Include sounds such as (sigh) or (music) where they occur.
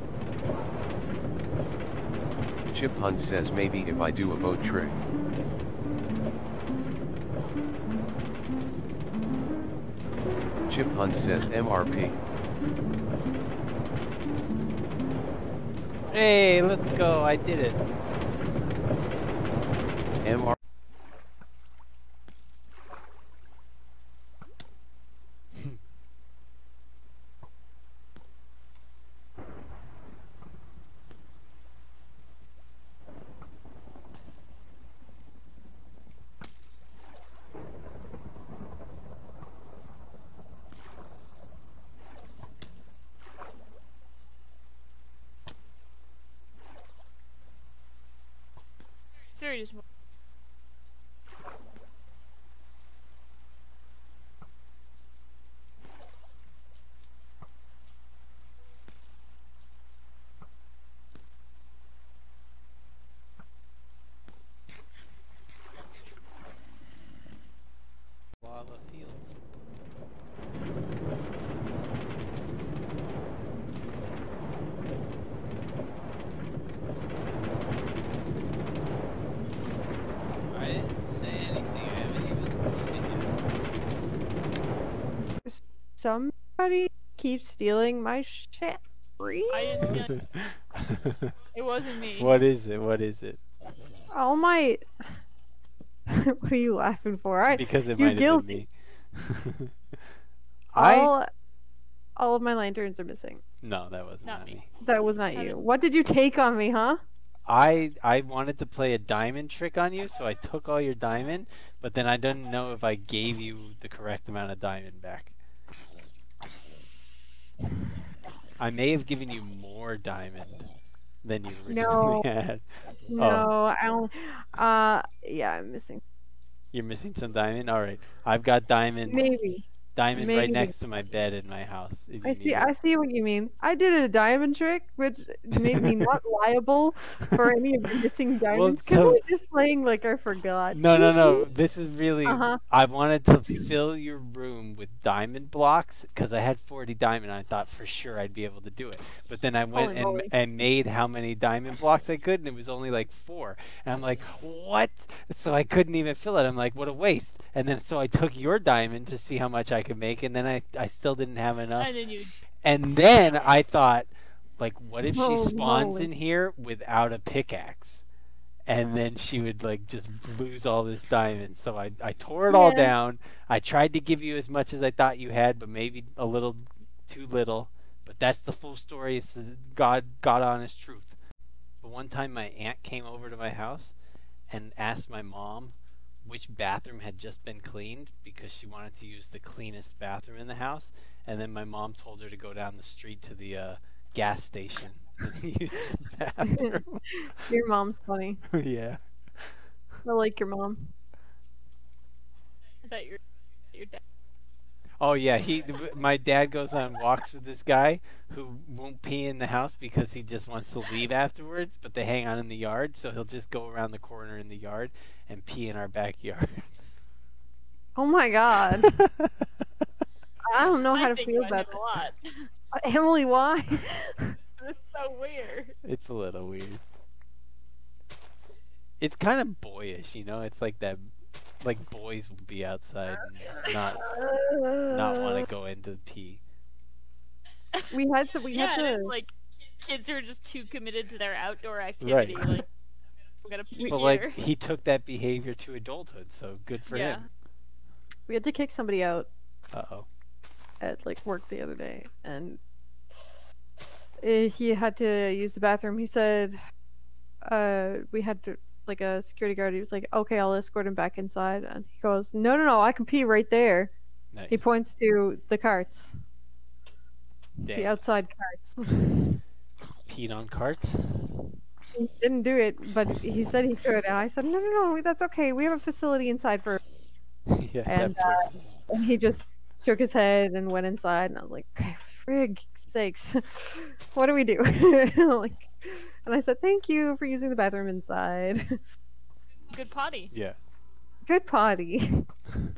Chip Hunt says maybe if I do a boat trick. Chip Hunt says MRP. Hey, let's go. I did it. MR It's very small. Lava fields. I didn't say anything. I haven't even seen it Somebody keeps stealing my shit. I didn't see it. (laughs) It wasn't me. what is it? What is it? All my. (laughs) what are you laughing for? I Because it you're might have guilty. been me. (laughs) I all, all of my lanterns are missing. no, that wasn't Not not me. me. That was not you. What did you take on me, huh? I I wanted to play a diamond trick on you, so I took all your diamond, but then I didn't know if I gave you the correct amount of diamond back. I may have given you more diamond than you originally No. (laughs) had. No, I don't. Uh, yeah, I'm missing. You're missing some diamond. All right, I've got diamond Maybe. Diamond right next to my bed in my house. I see. I see what you mean. I did a diamond trick, which made me not (laughs) liable for any of the missing diamonds. Because so- we're just playing like I forgot. No, no, no. This is really. Uh-huh. I wanted to fill your room with diamond blocks because I had 40 diamond. I thought for sure I'd be able to do it. But then I went Holy and, moly. and made how many diamond blocks I could, and it was only like four. And I'm like, what? So I couldn't even fill it. I'm like, what a waste. And then so I took your diamond to see how much I could make, and then I, I still didn't have enough. And then you. And then I thought, like, what if she spawns moly. in here without a pickaxe? And then she would like just lose all this diamond. So I, I tore it all down. I tried to give you as much as I thought you had, but maybe a little too little. But that's the full story. It's the God God honest truth. But one time my aunt came over to my house and asked my mom which bathroom had just been cleaned because she wanted to use the cleanest bathroom in the house. And then my mom told her to go down the street to the uh, gas station and (laughs) use the bathroom. (laughs) Your mom's funny. (laughs) yeah. I like your mom. I thought your your dad. Oh yeah, he. (laughs) My dad goes on walks with this guy who won't pee in the house because he just wants to leave afterwards. But they hang out in the yard, so he'll just go around the corner in the yard and pee in our backyard. Oh my god. (laughs) I don't know how to feel about about it a lot. that. (laughs) Emily, why? That's so weird. it's a little weird. It's kind of boyish, you know. It's like that, like boys will be outside and (laughs) not not want to go into the pee. We had to. We yeah, had to. like kids who are just too committed to their outdoor activity. Like, we gotta pee But here. like he took that behavior to adulthood, so good for Yeah. him. We had to kick somebody out Uh oh. at like work the other day, and uh, he had to use the bathroom. He said, "Uh, we had to." Like a security guard, he was like, "Okay, I'll escort him back inside." And he goes, "No, no, no, I can pee right there." Nice. He points to the carts, the outside carts. (laughs) Peed on carts. He didn't do it, but he said he could, and I said, "No, no, no, that's okay. We have a facility inside for." (laughs) yeah. And, uh. And he just shook his head and went inside, and I was like, "Frig sakes, (laughs) what do we do?" like, and I said, "Thank you for using the bathroom inside. (laughs) Good potty. Yeah. Good potty." (laughs)